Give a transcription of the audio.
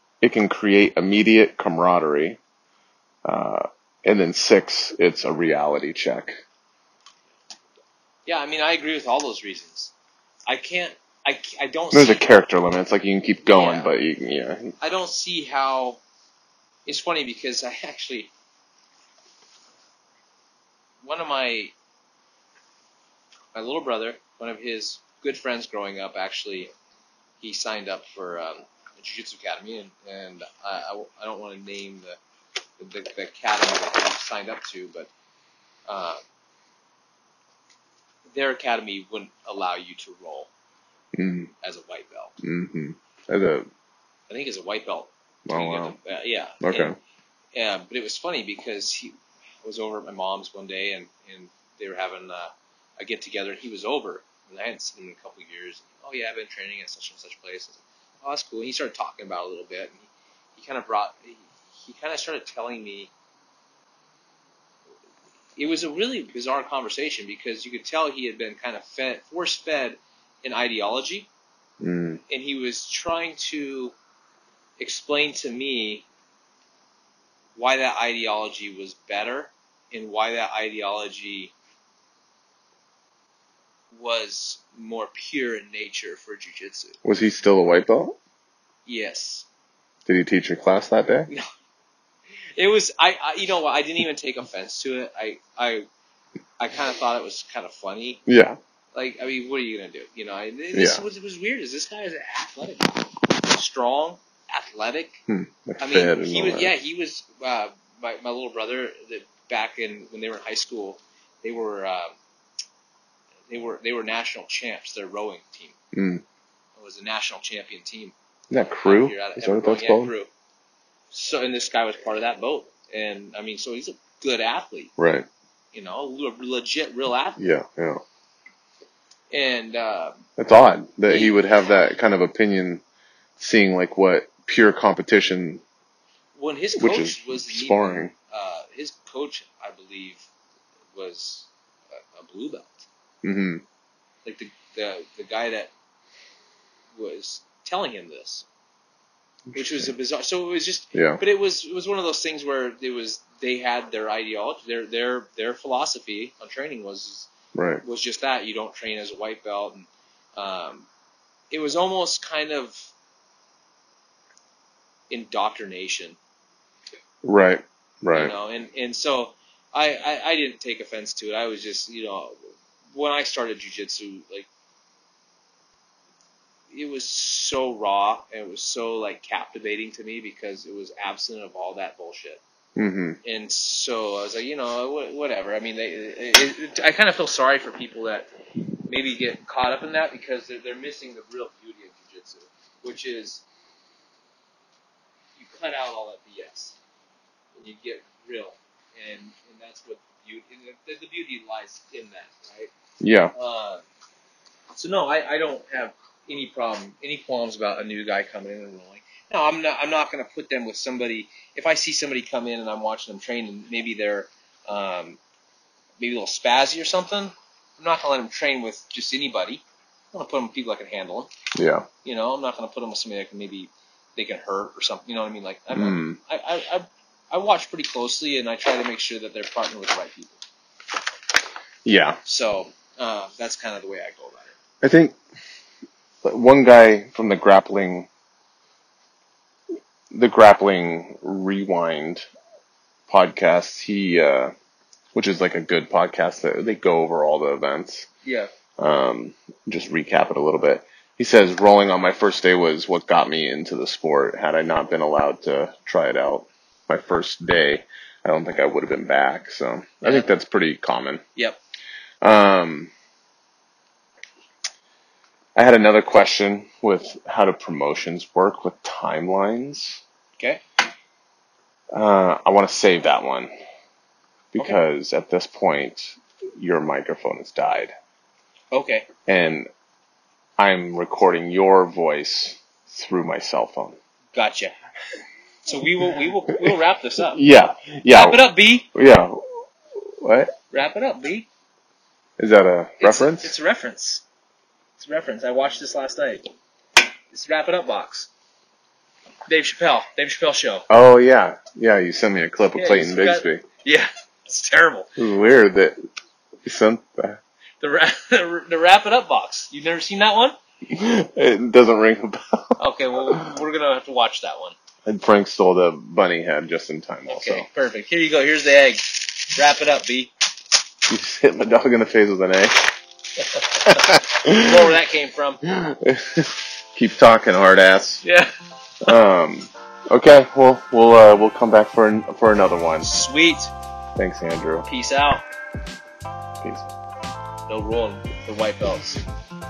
it can create immediate camaraderie. Uh, and then six, it's a reality check. Yeah, I mean, I agree with all those reasons. I can't. I, c- I don't. There's see, a character limit. It's like you can keep going, Yeah. but you, yeah, I don't see how. It's funny because I actually one of my my little brother, one of his good friends growing up, actually he signed up for um, a jiu-jitsu academy, and, and I, I w- I don't want to name the, the the academy that he signed up to, but uh, their academy wouldn't allow you to roll mm, as a white belt. mm-hmm. As a, I think as a white belt. oh you wow, get the- uh, yeah. okay. And- Yeah, but it was funny because he was over at my mom's one day and, and they were having uh, a get together and he was over and I hadn't seen him in a couple of years. Oh yeah, I've been training at such and such place. I was like, oh, that's cool. And he started talking about it a little bit and he, he kind of brought he, he kind of started telling me. It was a really bizarre conversation because you could tell he had been kind of fed, force fed an ideology Mm, and he was trying to explain to me why that ideology was better and why that ideology was more pure in nature for jujitsu. was he still a white belt? Yes, Did he teach your class that day? it was. I, I you know what? I didn't even take offense to it. I I I kind of thought it was kind of funny. Yeah. Like, I mean, what are you gonna do? You know, I, this Yeah. was was weird. Is this guy is athletic, strong, athletic. Hmm. I Fed mean, and he all was. that. Yeah, he was. Uh, my my little brother that back in when they were in high school, they were uh, they were they were national champs. Their rowing team Mm. it was a national champion team. Isn't that crew? Here out of Is that what Evergreen, that's yeah, called? Crew. So, and this guy was part of that boat. And I mean, so he's a good athlete. Right. You know, le- legit, real athlete. Yeah. Yeah. And uh, It's odd that he would have that kind of opinion, seeing like what pure competition, when his coach which is was the sparring. uh, his coach, I believe, was a, a blue belt. hmm Like the, the the guy that was telling him this, which was a bizarre. So it was just, Yeah. but it was it was one of those things where it was they had their ideology, their their their philosophy on training was Right. was just that you don't train as a white belt, and um, it was almost kind of indoctrination Right. Right. you know and and so I, I i didn't take offense to it i was just you know when i started jujitsu like it was so raw and it was so like captivating to me because it was absent of all that bullshit hmm and so i was like you know wha- whatever i mean they it, it, i kind of feel sorry for people that maybe get caught up in that because they're, they're missing the real beauty of jujitsu which is you cut out all that bs and you get real. And, and that's what the beauty, and the, the beauty lies in that, Yeah. right? Uh, so no, I, I don't have any problem, any qualms about a new guy coming in and rolling. No, I'm not, I'm not going to put them with somebody. If I see somebody come in and I'm watching them train and maybe they're, um, maybe a little spazzy or something, I'm not going to let them train with just anybody. I'm going to put them with people I can handle them. Yeah. You know, I'm not going to put them with somebody that can maybe, they can hurt or something. You know what I mean? Like, I'm, Mm. I, I, I, I watch pretty closely and I try to make sure that they're partnered with the right people. Yeah. So uh, that's kind of the way I go about it. I think that one guy from the grappling, the grappling rewind podcast, he, uh, which is like a good podcast that they go over all the events. Yeah. Um, just recap it a little bit. He says rolling on my first day was what got me into the sport. Had I not been allowed to try it out my first day, I don't think I would have been back. So I think that's pretty common. Yep. Um, I had another question with how do promotions work with timelines. Okay. Uh, I want to save that one because at this point, your microphone has died, Okay. and I'm recording your voice through my cell phone. Gotcha. So we will we will we'll wrap this up. Yeah, Wrap yeah, it up, B. yeah. What Wrap it up, B. is that a It's a- reference? It's a reference. It's a reference. I watched this last night. It's wrap it up box. Dave Chappelle. Dave Chappelle show. oh yeah, yeah. You sent me a clip of Yeah, Clayton you just Bigsby. Yeah, it's terrible. Weird that some The wrap the wrap it up box. You've never seen that one? it doesn't ring a bell. Okay, well we're gonna have to watch that one. And Frank stole the bunny head just in time. Also, Okay, perfect. Here you go. Here's the egg. Wrap it up, B. you just hit my dog in the face with an egg. You know where that came from? Keep talking, hard ass. Yeah. Um, okay, well, we'll uh, we'll come back for an, for another one. Sweet. Thanks, Andrew. Peace out. Peace. No rolling the white belts.